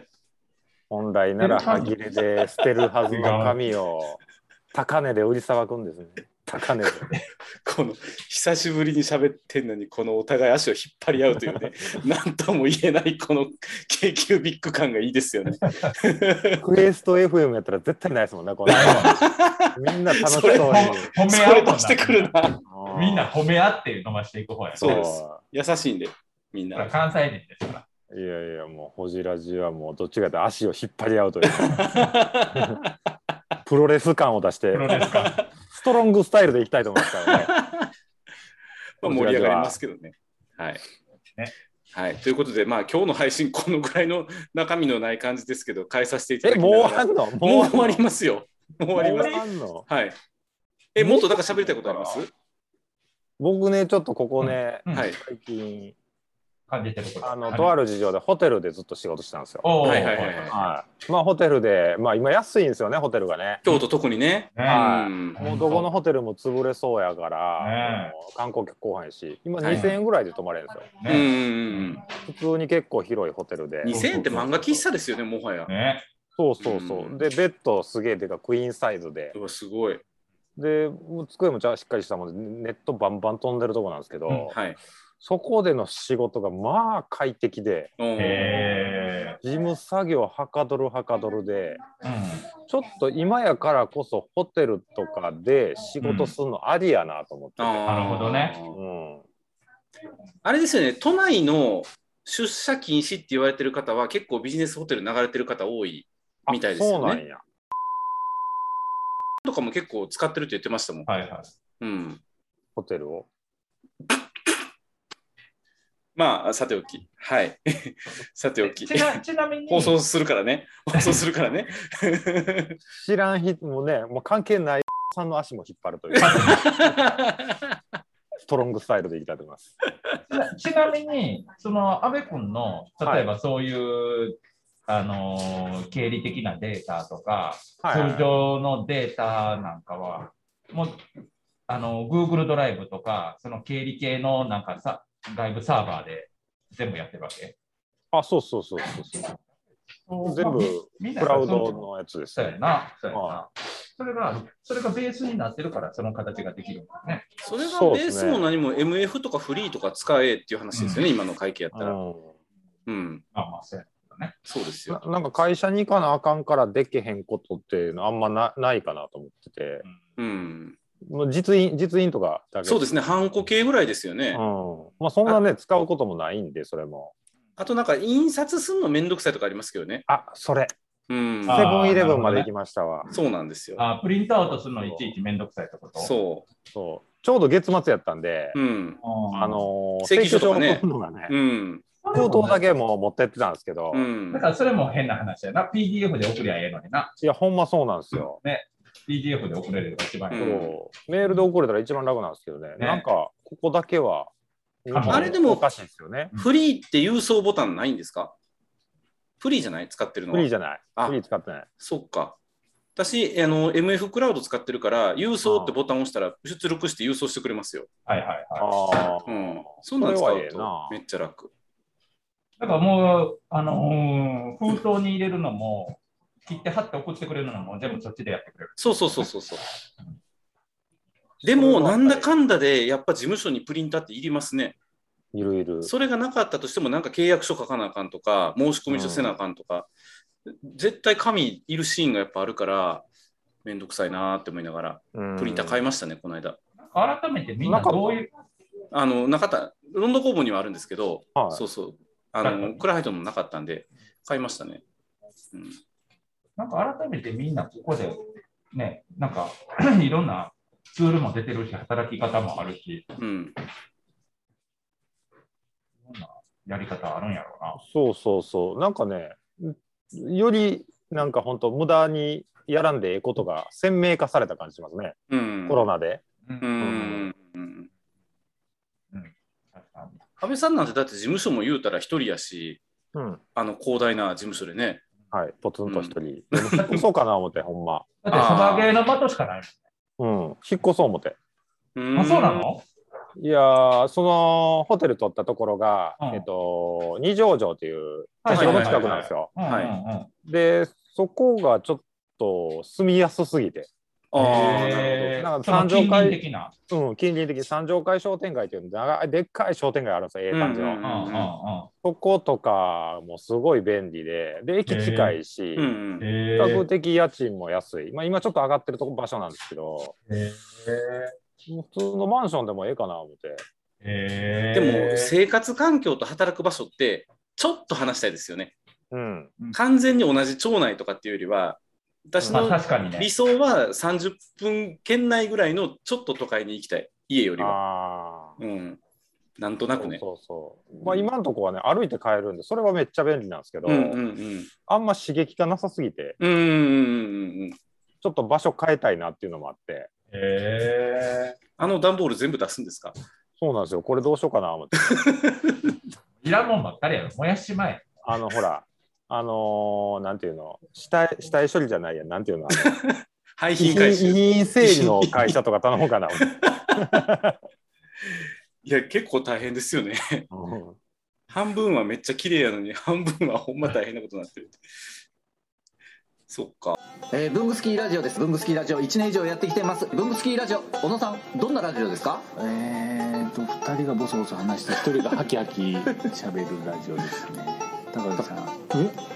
本来なら歯切れで捨てるはずの紙を高値で売りさばくんですね。高値で。この、久しぶりに喋ってんのに、このお互い足を引っ張り合う というね、なんとも言えないこの k 級ビッグ感がいいですよね。クエスト FM やったら絶対ないですもんね。この みんな楽しそうに。ほ 褒そめ合れうもん出なしてくるな。みんな褒め合って伸ばしていく方や、ね、そうです優しいんで、みんほらな。関西人ですから。いやいやもうホジラジはもうどっちかというと足を引っ張り合うというプロレス感を出してプロレスか。ストロングスタイルでいきたいと思いますからねまあ、盛り上がりますけどね。はいね。はい、ということで、まあ、今日の配信、このぐらいの中身のない感じですけど、変えさせていただえきなもうがあらん のもうもう終わりますよ。もう終わります。もうあんのはい。え、もっとなんか喋りたいことあります僕ねちょっとここね、うんはい。最近感じてること。あのとある。る事情でホテルでずっと仕事してたんですよ。おーはいはいはいはいはい、まあホテルでまあ今安いんですよねホテルがね。京都特にね。ねはうんもうどこのホテルも潰れそうやから、ねもう観光客後半し今はい2,000円ぐらいで泊まれるんですよ、うんねうん普通に結構広いホテルでうん。2000円って漫画喫茶ですよね、もはや。ねそうそうそう、うんでベッドすげえでかクイーンサイズでうわ、すごい。でもう机もちゃしっかりしたもんでネットバンバン飛んでるとこなんですけど、うんはい。そこでの仕事がまあ快適でうんえ事務作業はかどるはかどるでーうんちょっと今やからこそホテルとかで仕事するのありやなと思って、あーなるほどねうんあれですよね、都内の出社禁止って言われてる方は、結構ビジネスホテル流れてる方多いあみたいですよねそうなんやとかも結構使ってるって言ってましたもん。はいはい。うん、ホテルをまあ、さておき。はい。 さておきち。なちなみに、放送するからね。放送するからね。知らん人もねもう関係ないさんの足も引っ張る というストロングスタイルでいきたいと思いますちなちなみに、その安部君の、例えばそういう、あのー経理的なデータとか、はいはい通常のデータなんかは、もう、あの、Google ドライブとか、その経理系のなんかさ、外部サーバーで全部やってるわけ。あそうそうそうそうそう全まあ部みんなクラウそうドのやつですそうやねな。そうやはな。それが、それがベースになってるから、その形ができるんだね。それがそうベーですスねも何も MF とかフリーとか使えっていう話ですよね、今の会計やったら。ううん、まあまあ、そうやね。そうですん、よな。なんか会社に行かなあかんからできへんことっていうのあんまなないかなと思っててうん、もう実印実印とかだけそうですすね、ハンコ系ぐらいですよね。うんまあ、そんなね使うこともないんでそれもあとなんか印刷すんのめんどくさいとかありますけどね。あそれうんセ、あーブンイレブンまで行きましたわ、そうなんですよ。あープリントアウトするのいちいちめんどくさいってことそそうちょうど月末やったんで、う。うん。うんあのー請求書とかね請求書を送るのがねうん。封筒だけもう持ってってたんですけど、ういんだ。からそれも変な話やな。PDF で送りゃええのにな。やほんまそうなんですよ、 PDF で送れるのが一番いい。うんそうメールで送れたら一番楽なんですけどねねなんかここだけはあれでもおかしいですよねフリーって郵送ボタンないんですかフリーじゃない使ってるのフは。リーじゃないあフリー使ってないそっか。私あの、MF クラウド使ってるから、郵送ってボタンを押したら、出力して郵送してくれますよ。はいはいあはあうん。そんなん使それはえうえなと、めっちゃ楽。い。だからもう、あのー封筒に入れるのも、切って貼って送ってくれるのも、全部そっちでやってくれる。そうそうそうそう そう。でも、なんだかんだで、やっぱ事務所にプリンターっていりますね。いるいるそれがなかったとしても、なんか契約書書かなあかんとか、申し込み書せなあかんとか、絶対紙いるシーンがやっぱあるから、めんどくさいなーって思いながら、プリンター買いいましたね、この間。改めてみんなどういう、あの、なかった、ロンドン工房にはあるんですけど、はいそうそう、あなの、んクラハイトンもなかったんで、買いましたね。うん、なんか改めてみんなここで、ね、なんかいろんなツールも出てるし、働き方もあるし、うん、いろんなやり方あるんやろうな。そうそうそうなんかねよりなんか本当無駄にやらんでええことが鮮明化された感じしますね、うん、コロナでうんうん、うん、確かに安倍さんなんて、だって事務所も言うたら一人やし、うんあの広大な事務所でね、はいポツンと一人、でも引っ越そうかな思ってほ んまだって、そばゲーの場としかないうん引っ越そう思ってうもんん。あ、そうなのいやーそのホテル取ったところが、うんえっと、二条城っていうはいはい城はのいはい近くなんですよ。うんうんはいうんでそこがちょっと住みやすすぎて、ああ、なるへーなんかその誕生会近隣的な。うん、近隣的に三条街商店街っていう長いでっかい商店街あるんですよええ感じの、うんうんうんうんうん。そことかもすごい便利でで駅近いし、ほど。うん、うん、え比較的家賃も安い、まあ、今ちょっと上がってるとこ場所なんですけどえ普通のマンションでもええかな思ってえでも、生活環境と働く場所って、ちょっと話したいですよね。うん完全に同じ町内とかっていうよりは、私まあの確かにね理。想は30分圏内ぐらいのちょっと都会に行きたい。家よりは。ああ。うん。なんとなくね。そうそうそうまあ今のとこはね歩いて帰るんでそれはめっちゃ便利なんですけど、うんうんうん。あんま刺激がなさすぎてうんうんうんうん。ちょっと場所変えたいなっていうのもあってへあの段ボール全部出すんですかそうなんですよこれどうしようかな思って ーいらんもんばっかりやろ。もやし前。あのほらあのー、なんていうの死体死体処理じゃないやなんていうのあの廃遺 品品回 収。い遺品整理の会社とか頼もうかな思ってや、結構大変ですよね。 うん半分はめっちゃ綺麗やのに、 半分はほんま大変なことになってる。そっか。えー、ブングスキーラジオです。ブングスキーラジオ1年以上やってきてます。ブングスキーラジオ、小野さん、どんなラジオですかえーと2人がボソボソ話して1人がハキハキ喋るラジオですね高橋さん